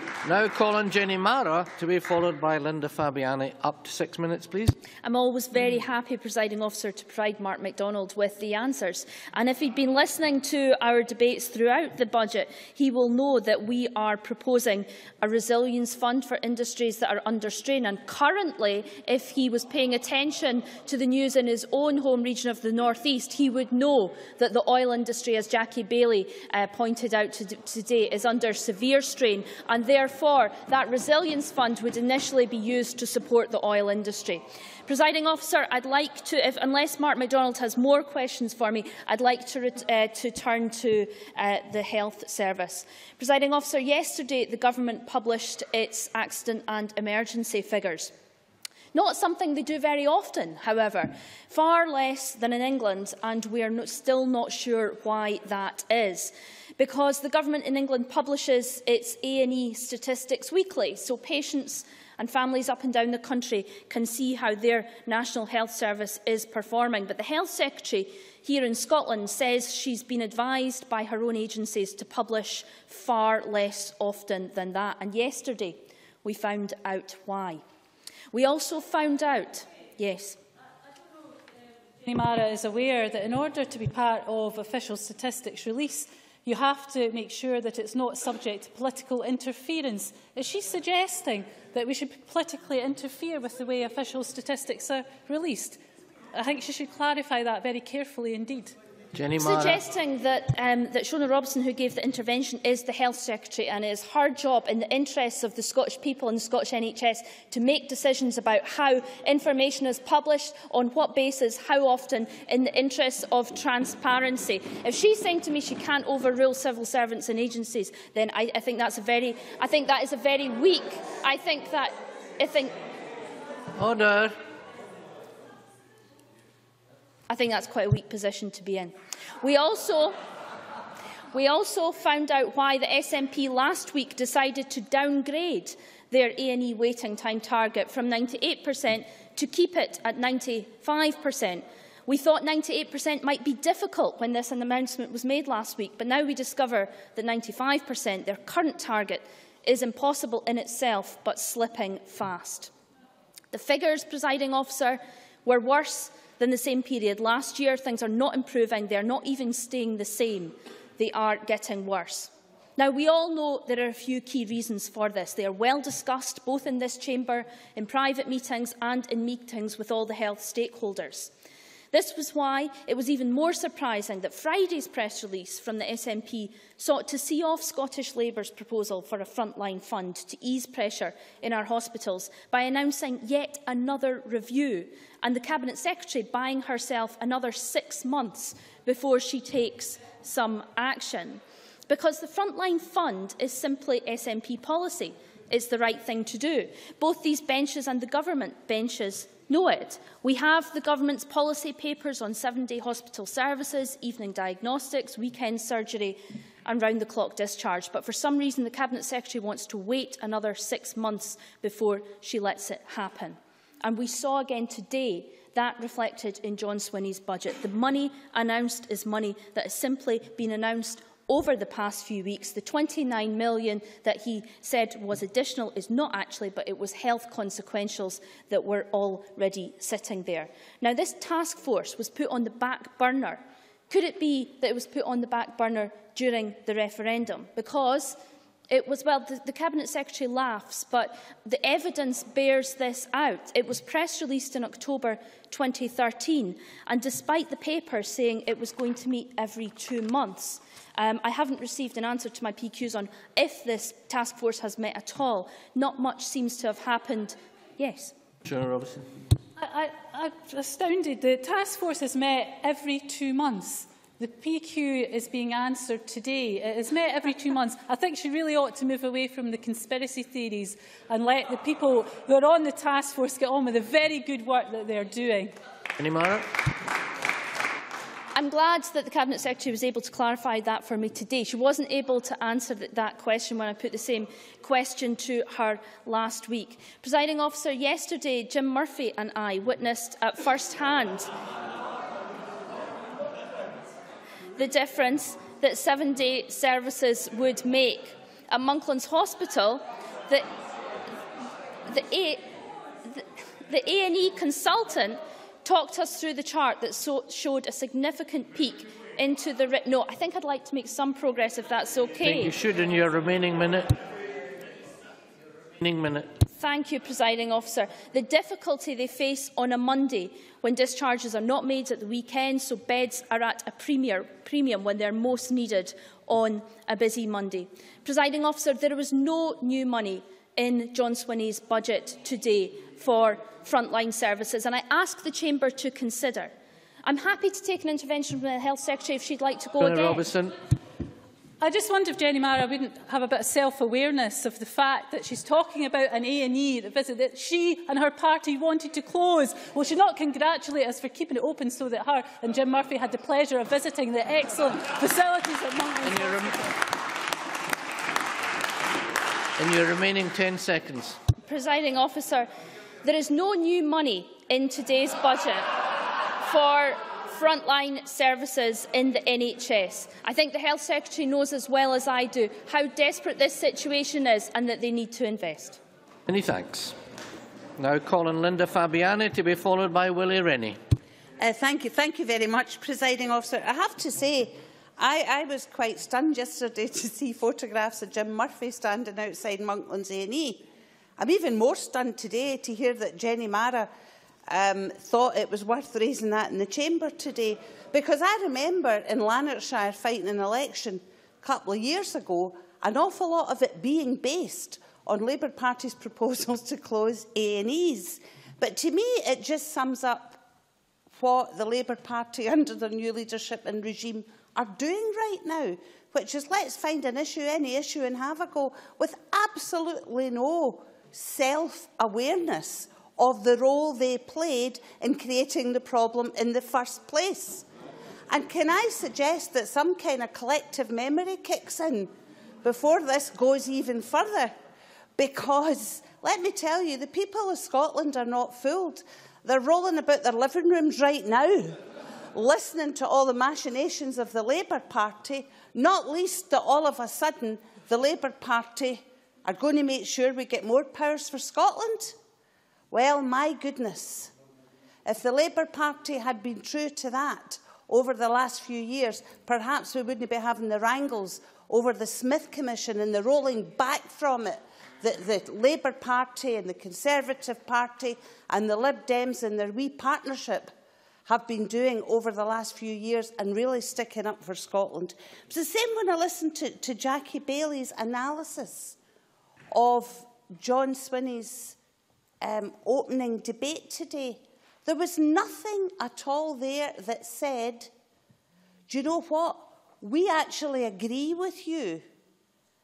Now call on Jenny Marra to be followed by Linda Fabiani. Up to six minutes, please. I'm always very happy, presiding officer, to provide Mark McDonald with the answers. And if he'd been listening to our debates throughout the budget, he will know that we are proposing a resilience fund for industries that are under strain. And currently, if he was paying attention to the news in his own home region of the North East, he would know that the oil industry, as Jackie Baillie uh, pointed out to today, is under severe strain and therefore therefore, that resilience fund would initially be used to support the oil industry. Presiding officer, I'd like to, if, unless Mark McDonald has more questions for me, I'd like to, uh, to turn to uh, the health service. Presiding officer, yesterday the government published its accident and emergency figures. Not something they do very often, however, far less than in England, and we are no, still not sure why that is because the government in England publishes its A&E statistics weekly, so patients and families up and down the country can see how their National Health Service is performing. But the Health Secretary here in Scotland says she's been advised by her own agencies to publish far less often than that. And yesterday we found out why. We also found out, yes, Marra is aware that in order to be part of official statistics release, You have to make sure that it's not subject to political interference. Is she suggesting that we should politically interfere with the way official statistics are released? I think she should clarify that very carefully indeed. Jenny Marra. Suggesting that, um, that Shona Robison, who gave the intervention, is the Health Secretary and it is her job in the interests of the Scottish people and the Scottish NHS to make decisions about how information is published, on what basis, how often, in the interests of transparency. If she's saying to me she can't overrule civil servants and agencies, then I, I think that's a very, I think that is a very weak. I think that, I think. Order. I think that's quite a weak position to be in. We also, we also found out why the SNP last week decided to downgrade their A&E waiting time target from 98% to keep it at 95%. We thought 98% might be difficult when this announcement was made last week, but now we discover that 95%, their current target, is impossible in itself, but slipping fast. The figures, presiding officer, were worse than the same period last year. Things are not improving. They are not even staying the same. They are getting worse. Now, we all know there are a few key reasons for this. They are well discussed, both in this chamber, in private meetings and in meetings with all the health stakeholders. This was why it was even more surprising that Friday's press release from the SNP sought to see off Scottish Labour's proposal for a frontline fund to ease pressure in our hospitals by announcing yet another review and the Cabinet Secretary buying herself another six months before she takes some action. Because the frontline fund is simply SNP policy. It's the right thing to do. Both these benches and the government benches know it. We have the government's policy papers on seven-day hospital services, evening diagnostics, weekend surgery and round-the-clock discharge. But for some reason, the Cabinet Secretary wants to wait another six months before she lets it happen. And we saw again today that reflected in John Swinney's budget. The money announced is money that has simply been announced over the past few weeks. The 29 million that he said was additional is not actually, but it was health consequentials that were already sitting there. Now, this task force was put on the back burner. Could it be that it was put on the back burner during the referendum? Because it was, well, the, the Cabinet Secretary laughs, but the evidence bears this out. It was press released in October 2013, and despite the paper saying it was going to meet every two months, Um, I haven't received an answer to my PQs on if this task force has met at all. Not much seems to have happened. Yes. Shona Robison. I, I, I, I'm astounded. The task force has met every two months. The PQ is being answered today. It is met every two months. I think she really ought to move away from the conspiracy theories and let the people who are on the task force get on with the very good work that they're doing. Jenny Marra? I'm glad that the Cabinet Secretary was able to clarify that for me today. She wasn't able to answer th that question when I put the same question to her last week. Presiding officer, yesterday Jim Murphy and I witnessed at first hand the difference that seven-day services would make. At Monklands Hospital, the, the, A, the, the A&E consultant talked us through the chart that so showed a significant peak into the... No, I think I'd like to make some progress if that's okay. I think you should in your remaining minute. Remaining minute. Thank you, Presiding Officer. The difficulty they face on a Monday when discharges are not made at the weekend, so beds are at a premier, premium when they're most needed on a busy Monday. Presiding Officer, there was no new money in John Swinney's budget today for frontline services, and I ask the Chamber to consider. I'm happy to take an intervention from the Health Secretary if she'd like to go Senator again. Robison. I just wonder if Jenny Marra wouldn't have a bit of self-awareness of the fact that she's talking about an A&E visit that she and her party wanted to close. Will she not congratulate us for keeping it open so that her and Jim Murphy had the pleasure of visiting the excellent facilities at Monklands In your remaining 10 seconds. Presiding officer, there is no new money in today's budget for frontline services in the NHS. I think the Health Secretary knows as well as I do how desperate this situation is and that they need to invest. Many thanks. Now calling Linda Fabiani to be followed by Willie Rennie. Uh, thank you. Thank you very much, Presiding Officer. I have to say, I, I was quite stunned yesterday to see photographs of Jim Murphy standing outside Monklands A&E. I'm even more stunned today to hear that Jenny Marra um, thought it was worth raising that in the chamber today. Because I remember in Lanarkshire fighting an election a couple of years ago, an awful lot of it being based on Labour Party's proposals to close A&Es. But to me, it just sums up what the Labour Party under their new leadership and regime are doing right now, which is let's find an issue, any issue, and have a go with absolutely no self-awareness of the role they played in creating the problem in the first place. And can I suggest that some kind of collective memory kicks in before this goes even further? Because, let me tell you, the people of Scotland are not fooled. They're rolling about their living rooms right now, listening to all the machinations of the Labour Party, not least that all of a sudden the Labour Party are going to make sure we get more powers for Scotland. Well, my goodness, if the Labour Party had been true to that over the last few years, perhaps we wouldn't be having the wrangles over the Smith Commission and the rolling back from it that the Labour Party and the Conservative Party and the Lib Dems and their wee partnership have been doing over the last few years and really sticking up for Scotland. It's the same when I listened to, to Jackie Baillie's analysis of John Swinney's um, opening debate today. There was nothing at all there that said, do you know what? We actually agree with you